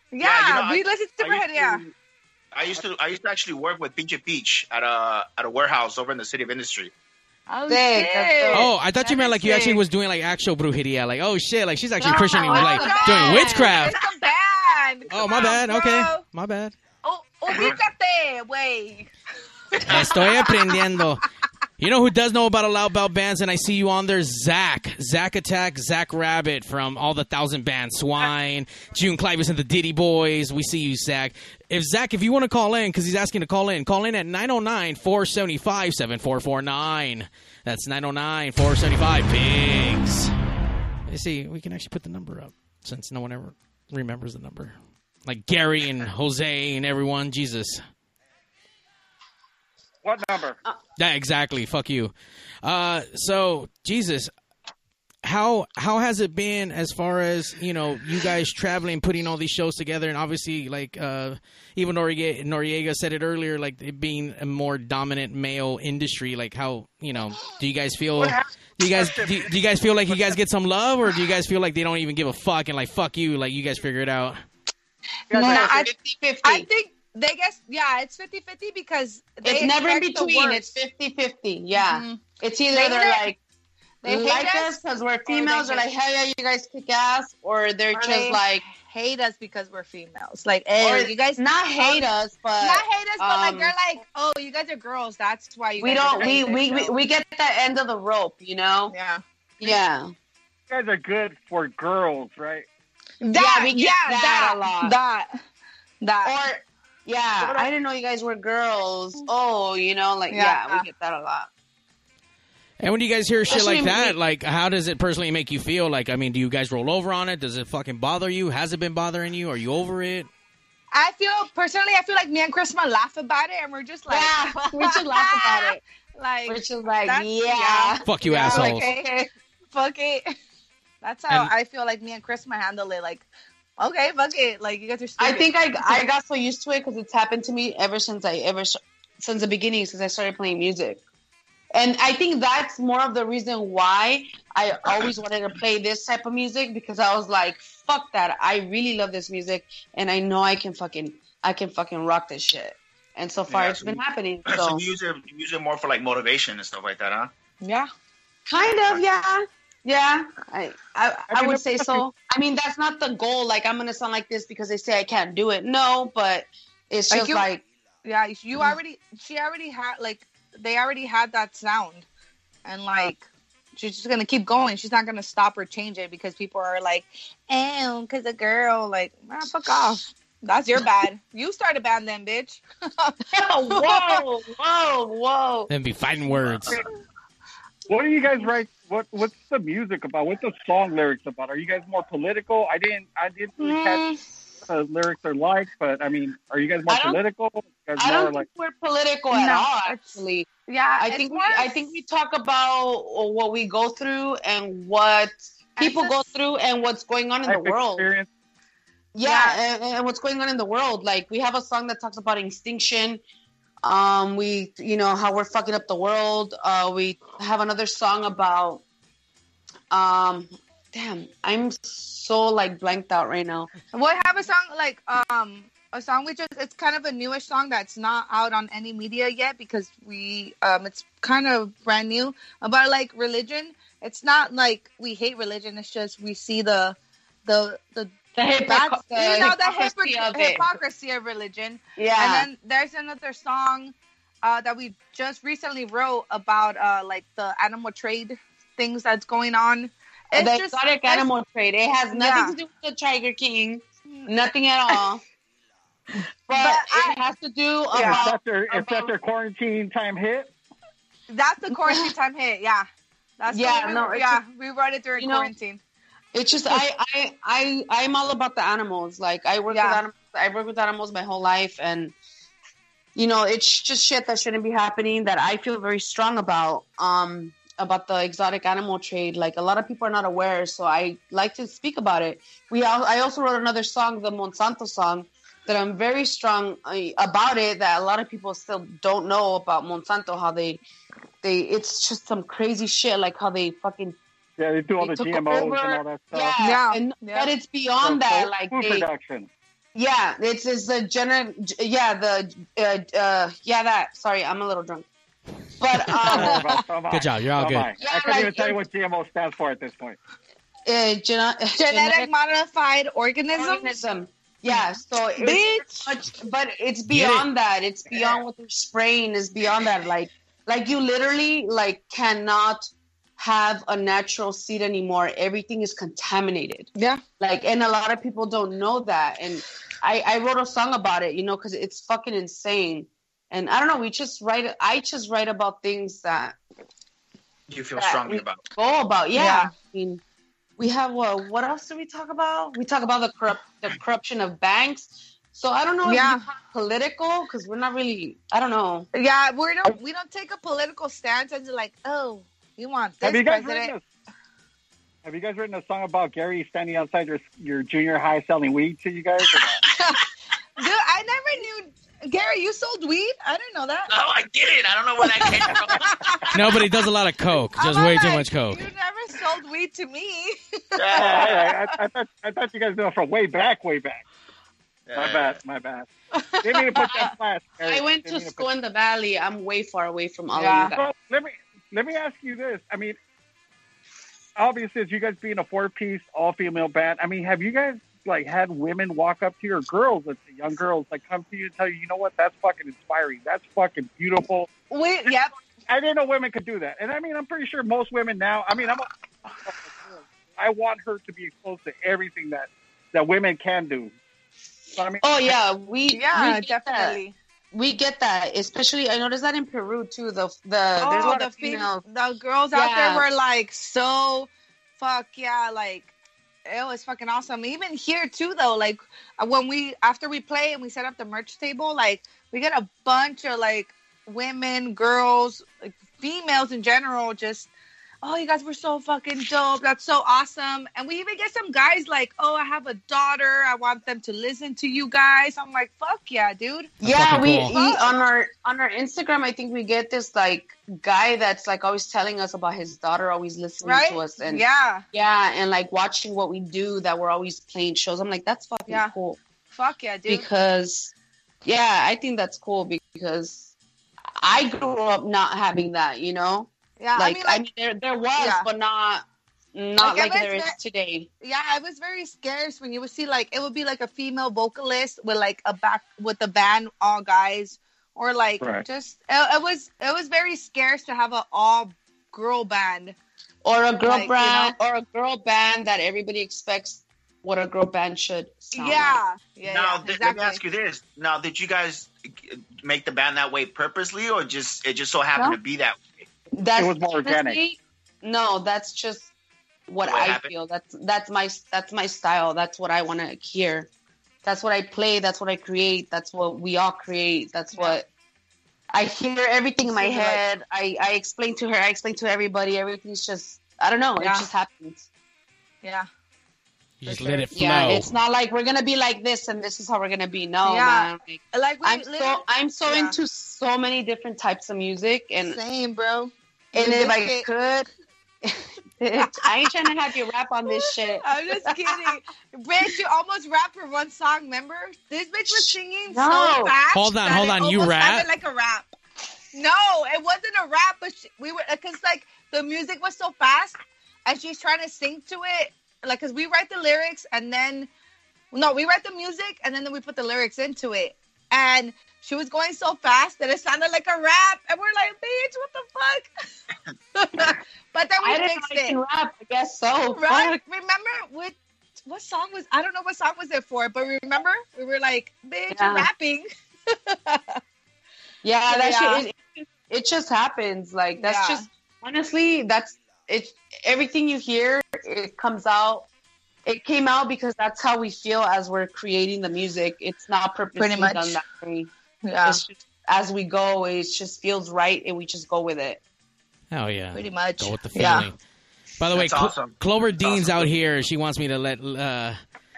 Yeah, you know, I- we listened to I used brujeria. to- I used to I used to actually work with Pinche Peach at a at a warehouse over in the city of industry. Oh Sick, shit! Oh, I thought you meant like you actually sick. was doing like actual brujeria. Like, oh shit, like she's actually No, Christian and it's like a band. doing witchcraft. It's a band. Oh, Come my on, bad. Okay. bro. My bad. Oh, ubícate, wey. Estoy aprendiendo. You know who does know about Loud Bell bands? And I see you on there, Zach, Zach Attack, Zach Rabbit from all the thousand bands, Swine, June Clivis and the Diddy Boys. We see you, Zach. If Zach, if you want to call in, because he's asking to call in, call in at 909 475 7449. That's 909 475 Pigs. You see, we can actually put the number up since no one ever remembers the number. Like Gary and Jose and everyone, Jesus. What number? Uh. Yeah, exactly. Fuck you. Uh, so Jesus, how how has it been as far as you know you guys traveling, putting all these shows together, and obviously like uh, even Noriega, Noriega said it earlier, like it being a more dominant male industry. Like how you know do you guys feel? Do you guys do, do you guys feel like you guys get some love, or do you guys feel like they don't even give a fuck and like fuck you, like you guys figure it out? No, I, I think they guess yeah it's 50 50 because they It's never in expect the between. worst. Mm-hmm. It's 50-50. Yeah. It's either They they are hate- like they they hate like us, us because we're or they females, or hate like us. hell yeah, you guys kick ass, or they're Or just they like hate us because we're females. Like, eh, or you guys not hate um, us, but not hate us, but like um, they're like, oh, you guys are girls. That's why you. we guys are don't we crazy, we, we so. we get that end of the rope, you know? Yeah. Yeah. You guys are good for girls, right? That, yeah, we get yeah, that, that, a lot. That that Or yeah, What I didn't know you guys were girls. Oh, you know, like Yeah. yeah, we get that a lot. And when you guys hear shit Especially like when that, like how does it personally make you feel? Like, I mean, do you guys roll over on it? Does it fucking bother you? Has it been bothering you? Are you over it? I feel personally, I feel like me and Chrisma laugh about it, and we're just like, Yeah, we should laugh about it. Like, We're just like, that's- yeah. Fuck you, Yeah, assholes. Like, okay, fuck it. That's how And- I feel like me and Chrisma handle it. Like, okay, fuck it. Like you guys are. I Stupid. think I I got so used to it because it's happened to me ever since I ever since the beginning since I started playing music, and I think that's more of the reason why I always wanted to play this type of music because I was like, fuck that, I really love this music and I know I can fucking I can fucking rock this shit, and so far Yeah, it's so been you- happening. So So you use it, you use it more for like motivation and stuff like that, huh? yeah, kind of yeah. Yeah, I I, I I mean, would say so. I mean, that's not the goal. Like, I'm gonna sound like this because they say I can't do it. No, but it's Like just you- like yeah. You already, she already had like they already had that sound, and like she's just gonna keep going. She's not gonna stop or change it because people are like, "Oh, because a girl." Like, nah, fuck off. That's your bad. You start a band then, bitch. whoa, whoa, whoa. Then be fighting words. What do you guys write? What What's the music about? What's the song lyrics about? Are you guys more political? I didn't I didn't really catch the lyrics are like, but I mean, are you guys more I don't- political? You guys I more don't like think we're political at No, all. Actually, Yeah, I it's think we, more- I think we talk about what we go through and what people go through and what's going on in the life world. experience? Yeah, Yeah. And, and what's going on in the world. Like we have a song that talks about extinction. Um, we you know how we're fucking up the world. Uh, we have another song about um, damn, I'm so like blanked out right now. Well, I have a song like um a song which is it's kind of a newish song that's not out on any media yet because we um it's kind of brand new about like religion. It's not like we hate religion. It's just we see the the the The bad, hypocr- you know the hypocrisy hypocr- of it. hypocrisy of religion. Yeah. And then there's another song uh, that we just recently wrote about uh, like the animal trade things that's going on. It's the just exotic it's- animal trade. It has nothing Yeah. to do with the Tiger King, nothing at all. but I- it has to do Is about that their Is Um, that their quarantine time hit? That's the quarantine time hit. Yeah. That's Yeah, yeah, we, no, it's yeah, we wrote it during you know, quarantine. It's just I I I I'm all about the animals. Like I work Yeah. with animals. I work with animals my whole life, and you know it's just shit that shouldn't be happening that I feel very strong about. Um, about the exotic animal trade. Like a lot of people are not aware, so I like to speak about it. We al- I also wrote another song, the Monsanto song, that I'm very strong uh, about it. That a lot of people still don't know about Monsanto. How they they it's just some crazy shit. Like how they fucking Yeah, they do all They the took GMOs over- and all that yeah, stuff. Yeah. And, Yeah. but it's So beyond that. food- Like food they, production. yeah, it's it's the general. Yeah, the uh, uh, yeah that. Sorry, I'm a little drunk. But Don't worry um, about it. So am I. Good job. You're all So am good. I. I Yeah, can't like, even tell you what GMO stands for at this point. uh, geno- Genetic genetic modified organism. organism. Yeah, so it's Bitch. much, but it's beyond that. It's beyond what they're spraying. Is beyond that. Like Like you literally like cannot have a natural seed anymore. Everything is contaminated. Yeah. Like and a lot of people don't know that and I I wrote a song about it, you know, cuz it's fucking insane. And I don't know, we just write I just write about things that You feel that strongly we about. it. go about. Yeah. Yeah. I mean, we have what? What else do we talk about? We talk about the corrupt, the corruption of banks. So I don't know. Yeah. If we talk political because we're not really. I don't know. Yeah, we don't we don't take a political stance and like, oh, you want this Have you guys president? Have you guys written a song about Gary standing outside your your junior high selling weed to you guys? Dude, I never knew. Gary, you sold weed? I didn't know that. No, Oh, I did it. I don't know where that came from. No, but he does a lot of coke. Just I'm way too like, much Oh. coke. You never sold weed to me. I, Oh, I, I, thought, I thought you guys know from way back, way back. My bad, my bad. They need to put that flash. Gary. I went They to need put school in the valley. I'm way far away from all Yeah. of you Well, guys. let me let me ask you this. I mean, obviously, as you guys being a four piece all female band, I mean, have you guys like had women walk up to your girls, let's say young girls, like come to you and tell you, you know what, that's fucking inspiring, that's fucking beautiful. Wait, yep. I didn't know women could do that, and I mean, I'm pretty sure most women now. I mean, I'm. A, I want her to be exposed to everything that that women can do. So, I mean, Oh yeah, we Yeah, we get that. definitely. We get that, especially I noticed that in Peru too. The the there's a Oh, lot the, of females. female, the girls out Yeah. there were like so, fuck yeah, like it was fucking awesome. Even here too, though, like uh, when we after we play and we set up the merch table, like we get a bunch of like women, girls, like, females in general, just. Oh, you guys were so fucking dope. That's so awesome. And we even get some guys like, oh, I have a daughter. I want them to listen to you guys. I'm like, fuck yeah, dude. yeah we, cool. we on our on our instagram i think we get this like guy that's like always telling us about his daughter always listening Right? to us and Yeah. yeah and like watching what we do that we're always playing shows i'm like that's fucking Yeah. cool Fuck yeah, dude. because yeah i think that's cool because i grew up not having that you know yeah, like I mean, I like, mean, there, there was Yeah. but not not Like, like, I bet there is that- today Yeah, it was very scarce when you would see like it would be like a female vocalist with like a back with a band all guys or like Right. just it, it was it was very scarce to have an all girl band. or a girl Like, you band or a girl band that everybody expects what a girl band should sound like. Yeah, yeah, now, yeah, th- let me exactly. ask you this. Now, did you guys uh, make the band that way purposely, or just it just so happened No. to be that? way? That's It was more organic. honestly- No, that's just what The way it I happened? feel. That's that's my that's my style. That's what I want to hear. That's what I play. That's what I create. That's what we all create. That's what I hear. Everything in my Sounds like- head. I I explain to her. I explain to everybody. Everything's just I don't know. Yeah. It just happens. Yeah, You just let it flow. Yeah, it's not like we're gonna be like this and this is how we're gonna be. No, Yeah. man. Like, like we I'm literally- so I'm so Yeah. into so many different types of music and same, bro. and if Music. I could, bitch, I ain't trying to have you rap on this shit. I'm just kidding, bitch. You almost rapped for one song, remember? This bitch was singing so No. fast. Hold on, that hold it on, you almost rap? sounded Like a rap. No, it wasn't a rap, but she, we were because like the music was so fast, and she's trying to sing to it. Like, cause we write the lyrics and then no, we write the music and then we put the lyrics into it. And she was going so fast that it sounded like a rap, and we're like, bitch, what the fuck? but then we I didn't fixed know you it. can rap. I guess so. Right? Oh, Fuck. Remember what what song was I don't know what song was it for, but remember we were like, bitch, Yeah. you're rapping. Yeah, that Yeah. shit. It, it just happens. Like that's Yeah. just honestly, that's it. Everything you hear, it comes out. It came out because that's how we feel as we're creating the music. It's not purposely Pretty much. done that way. Yeah. It's just, as we go, it just feels right, and we just go with it. Oh yeah. Pretty much. Go with the Yeah. feeling. By the way, That's Clo- awesome. Clover Dean's out here. She wants me to let uh,